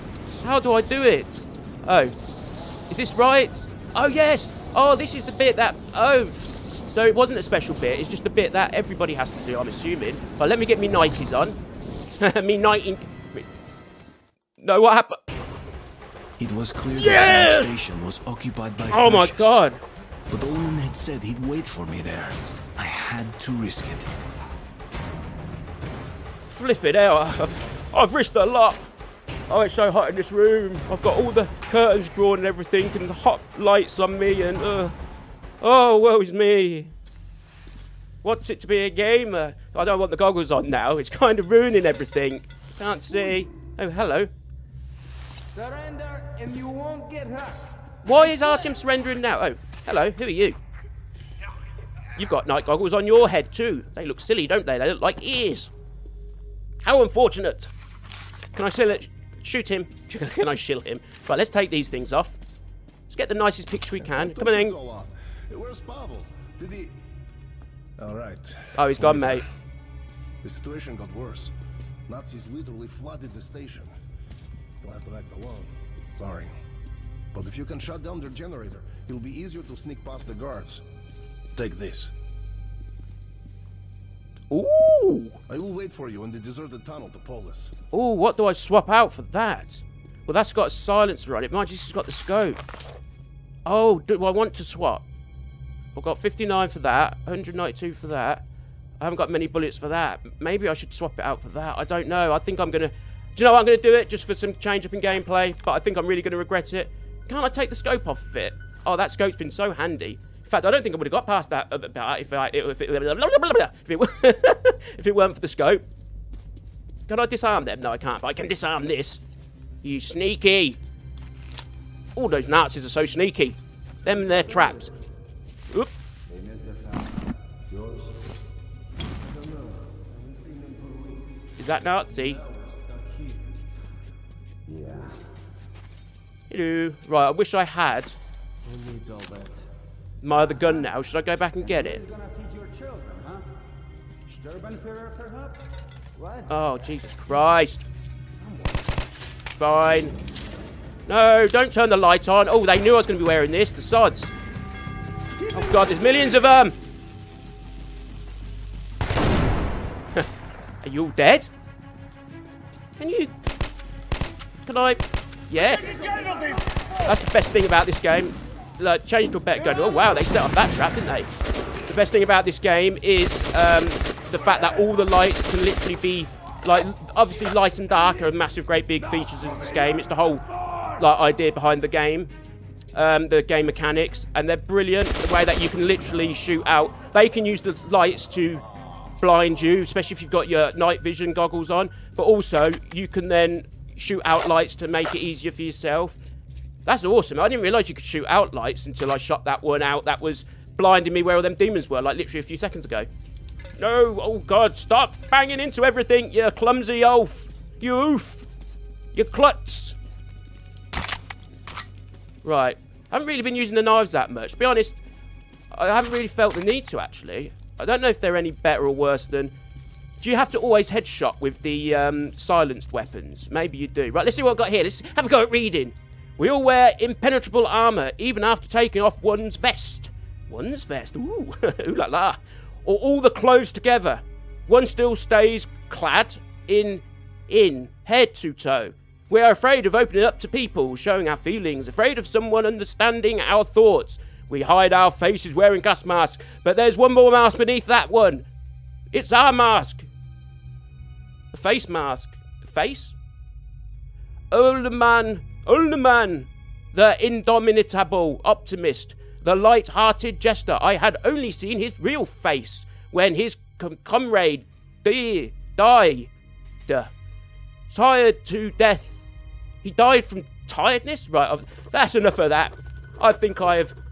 How do I do it? Oh. Is this right? Oh, yes. Oh, this is the bit that... Oh. So it wasn't a special bit. It's just a bit that everybody has to do, I'm assuming. But let me get me 90s on. me 90... No, what happened? It was clear Yes! that the station was occupied by Oh, my. God. But Olin had said he'd wait for me there. I had to risk it. Flip it out. I've, I've risked a lot. Oh, it's so hot in this room. I've got all the curtains drawn and everything and the hot lights on me and... Uh, oh, woe is me. What's it to be a gamer? I don't want the goggles on now. It's kind of ruining everything. Can't see. Oh, hello. Surrender and you won't get hurt. Why is Artyom surrendering now? Oh, hello. Who are you? You've got night goggles on your head too. They look silly, don't they? They look like ears. How unfortunate. Can I still shoot him? Can I shill him? Right, let's take these things off. Let's get the nicest picture we can. Come on in. So long. Hey, Where's Pavel? Did he? All right. Oh, he's gone, mate. The situation got worse. Nazis literally flooded the station. You'll have to act alone. Sorry. But if you can shut down their generator, it'll be easier to sneak past the guards. Take this. Ooh. I will wait for you in the deserted tunnel to Polis. Ooh, what do I swap out for that? Well, that's got a silencer on it. Mine just has got the scope. Oh, do I want to swap? I've got 59 for that, 192 for that. I haven't got many bullets for that. Maybe I should swap it out for that. I don't know. I think I'm going to... Do you know what? I'm going to do it just for some change up in gameplay, but I think I'm really going to regret it. Can't I take the scope off of it? Oh, that scope's been so handy. In fact, I don't think I would have got past uh, that part if, I, if, it, if, it, if it weren't for the scope. Can I disarm them? No, I can't, but I can disarm this. You sneaky. All those Nazis are so sneaky. Them their traps. Oop. Is that Nazi? Yeah. Hello. Right, I wish I had my other gun now. Should I go back and get it? Oh, Jesus Christ. Fine. No, don't turn the light on. Oh, they knew I was going to be wearing this. The sods. Oh, God, there's millions of them. Are you all dead? Can you... Can I... Yes. That's the best thing about this game. Like, change to a better gun. Oh, wow, they set up that trap, didn't they? The best thing about this game is um, the fact that all the lights can literally be... Like, obviously, light and dark are massive, great big features of this game. It's the whole like idea behind the game. Um, the game mechanics, and they're brilliant. The way that you can literally shoot out. They can use the lights to blind you, especially if you've got your night vision goggles on. But also, you can then shoot out lights to make it easier for yourself. That's awesome. I didn't realise you could shoot out lights until I shot that one out that was blinding me where all them demons were, like literally a few seconds ago. No, oh god, stop banging into everything, you clumsy oaf. You oof. You klutz. Right. I haven't really been using the knives that much. To be honest, I haven't really felt the need to, actually. I don't know if they're any better or worse than... Do you have to always headshot with the um, silenced weapons? Maybe you do. Right, let's see what I've got here. Let's have a go at reading. We all wear impenetrable armour, even after taking off one's vest. One's vest. Ooh, ooh la la. Or all the clothes together. One still stays clad in in head to toe. We are afraid of opening up to people, showing our feelings, afraid of someone understanding our thoughts. We hide our faces wearing gas masks, but there's one more mask beneath that one. It's our mask. A face mask. A face? Old man, old man, the indomitable optimist, the light-hearted jester. I had only seen his real face when his com- comrade di- died. Tired to death. He died from tiredness? Right, I've, that's enough of that. I think I have